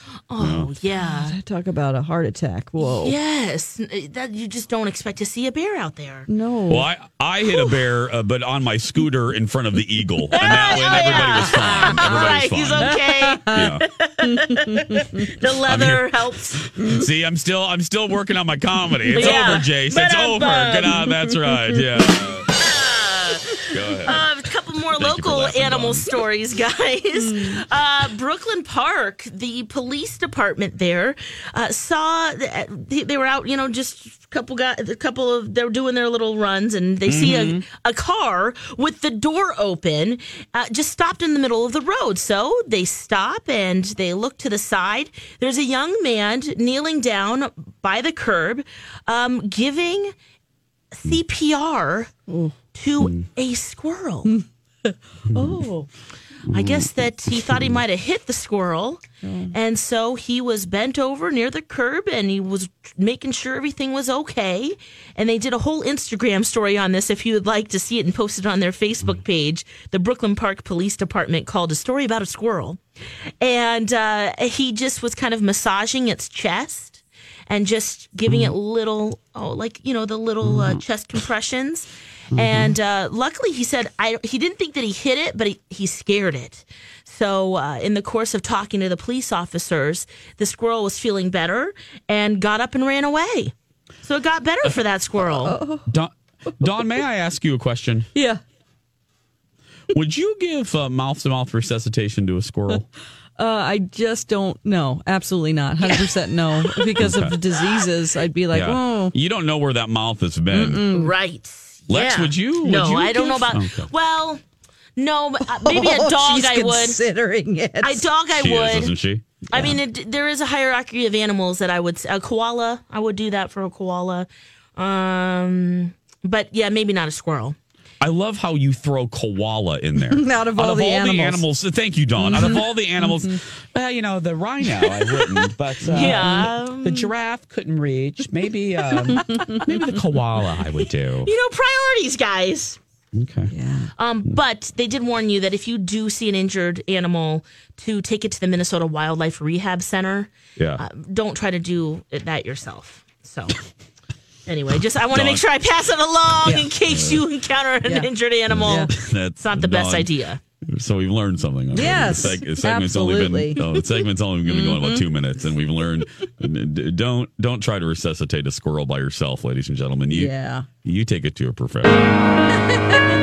Oh yeah. Talk about a heart attack. Whoa. Yes, that you just don't expect to see a bear out there. No. Well, I, I hit a bear, uh, but on my scooter in front of the eagle, and that way everybody was fine. Everybody was He's fine. okay. Yeah. The leather helps. See, I'm still I'm still working on my comedy. It's Yeah. over, Jace. It's over. Ba-dum-bum. Good on. That's right. Yeah. Go ahead. A couple more Thank local animal Dawn. stories, guys. uh, Brooklyn Park, the police department there uh, saw that they, they were out, you know, just a couple guys, a couple of they're doing their little runs, and they see a, a car with the door open, uh, just stopped in the middle of the road. So they stop and they look to the side. There's a young man kneeling down by the curb, um, giving CPR to a squirrel. oh. I guess that he thought he might have hit the squirrel. And so he was bent over near the curb and he was making sure everything was okay. And they did a whole Instagram story on this if you would like to see it and post it on their Facebook page. The Brooklyn Park Police Department called a story about a squirrel. And uh, he just was kind of massaging its chest and just giving it little, oh, like, you know, the little uh, chest compressions. And uh, luckily, he said I, he didn't think that he hit it, but he, he scared it. So, uh, in the course of talking to the police officers, the squirrel was feeling better and got up and ran away. So, it got better for that squirrel. Don, Don, may I ask you a question? Yeah. Would you give uh, mouth to mouth resuscitation to a squirrel? Uh, I just don't know. Absolutely not. 100% no. Because of Okay. the diseases, I'd be like, Yeah. oh. You don't know where that mouth has been. Right. Lex, Yeah. would you? would No, you I don't know give- about. Okay. Well, no, uh, maybe a Oh, dog she's I would. considering it. A dog I She would. is, isn't she? I mean, it, there is a hierarchy of animals that I would. A koala, I would do that for a koala. Um, but yeah, maybe not a squirrel. I love how you throw koala in there. Out of all the animals. thank you, Dawn. Out of all the animals, well, you know, the rhino I wouldn't, but uh, Yeah. the giraffe couldn't reach. Maybe, um, maybe the koala I would do. You know, priorities, guys. Okay. Yeah. Um, but they did warn you that if you do see an injured animal, to take it to the Minnesota Wildlife Rehab Center. Yeah. Uh, don't try to do that yourself. So. Anyway, just I want to make sure I pass it along in case you encounter an Yeah. injured animal. That's It's not the best idea. So we've learned something. already. Yes, the, seg- the segment's only absolutely. been oh, the segment's only going to be going about Mm-hmm. two minutes, and we've learned d- don't don't try to resuscitate a squirrel by yourself, ladies and gentlemen. You Yeah. you take it to a professional.